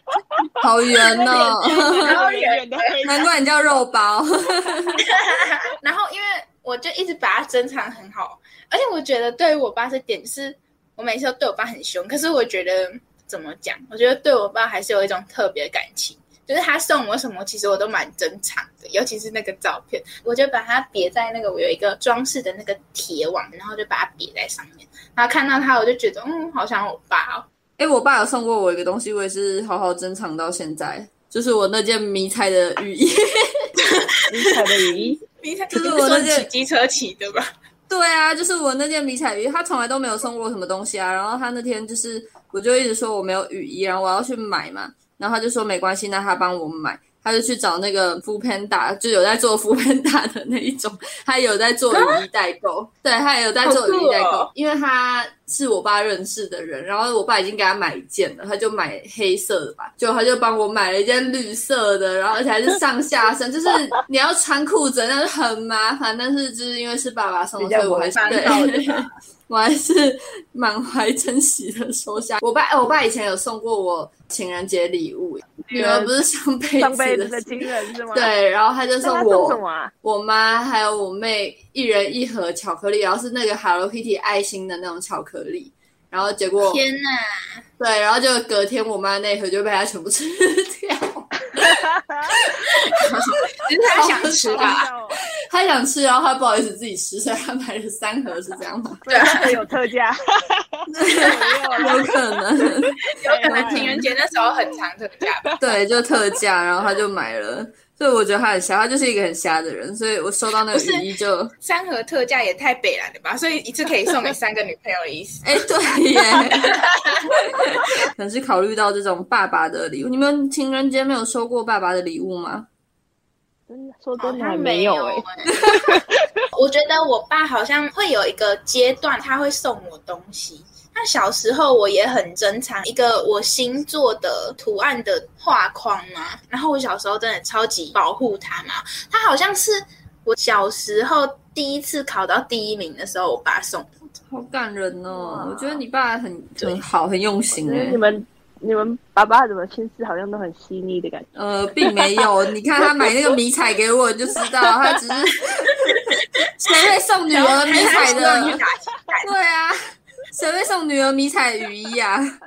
好 圆哦，然后圆的黑难 怪你叫肉包。然后因为我就一直把它珍藏很好，而且我觉得对于我爸这点就是，我每次都对我爸很凶，可是我觉得怎么讲，我觉得对我爸还是有一种特别的感情。就是他送我什么，其实我都蛮珍藏的，尤其是那个照片，我就把它别在那个我有一个装饰的那个铁网，然后就把它别在上面。然后看到它，我就觉得，嗯，好想我爸哦。哎、我爸有送过我一个东西，我也是好好珍藏到现在，就是我那件迷彩的雨衣。迷彩的雨衣，你就就是是我说那你件骑机车骑的吧？对啊，就是我那件迷彩雨衣，他从来都没有送过我什么东西啊。然后他那天就是，我就一直说我没有雨衣，然后我要去买嘛，然后他就说没关系，那他帮我买。他就去找那个 f o o Panda，就有在做 f o o Panda 的那一种，他有在做雨衣代购，对他也有在做雨衣代好酷购哦，因为他是我爸认识的人，然后我爸已经给他买一件了，他就买黑色的吧，就他就帮我买了一件绿色的，然后而且还是上下身，就是你要穿裤子，那就很麻烦，但是就是因为是爸爸送的，比较哦所以我还是麻烦到的对。 我还是满怀珍惜的收下。我爸，哎我爸以前有送过我情人节礼物，女儿不是上辈上辈子子的亲人是吗？，对，然后他就那送他送什我、么啊？我妈还有我妹一人一盒巧克力，然后是那个 Hello Kitty 爱心的那种巧克力。然后结果天哪！对，然后就隔天我妈那盒就被他全部吃 掉，你是他想吃啊 吧？他想吃，然后他不好意思自己吃，所以他买了三盒，是这样吗？对，会有特价， 有可能，有可能情人节那时候很长特价吧？ 对，就特价，然后他就买了。所以我觉得他很瞎，他就是一个很瞎的人，所以我收到那个不是雨衣就，。三盒特价也太北蓝了吧？所以一次可以送给三个女朋友的意思 哎、对耶，可能是考虑到这种爸爸的礼物。你们情人节没有收过爸爸的礼物吗？真的说好真的还像没有欸哦哎， 我觉得我爸好像会有一个阶段，他会送我东西。那小时候我也很珍藏一个我星座的图案的画框嘛，然后我小时候真的超级保护它嘛，它好像是我小时候第一次考到第一名的时候，我爸送的。好感人哇哦！我觉得你爸很对很好，很用心就哎是你。们你们爸爸怎么心思好像都很细腻的感觉，呃，并没有，你看他买那个迷彩给我，你就知道他 只是谁会送女儿迷彩还是他希望的你？打球对啊，谁会送女儿迷彩雨衣啊？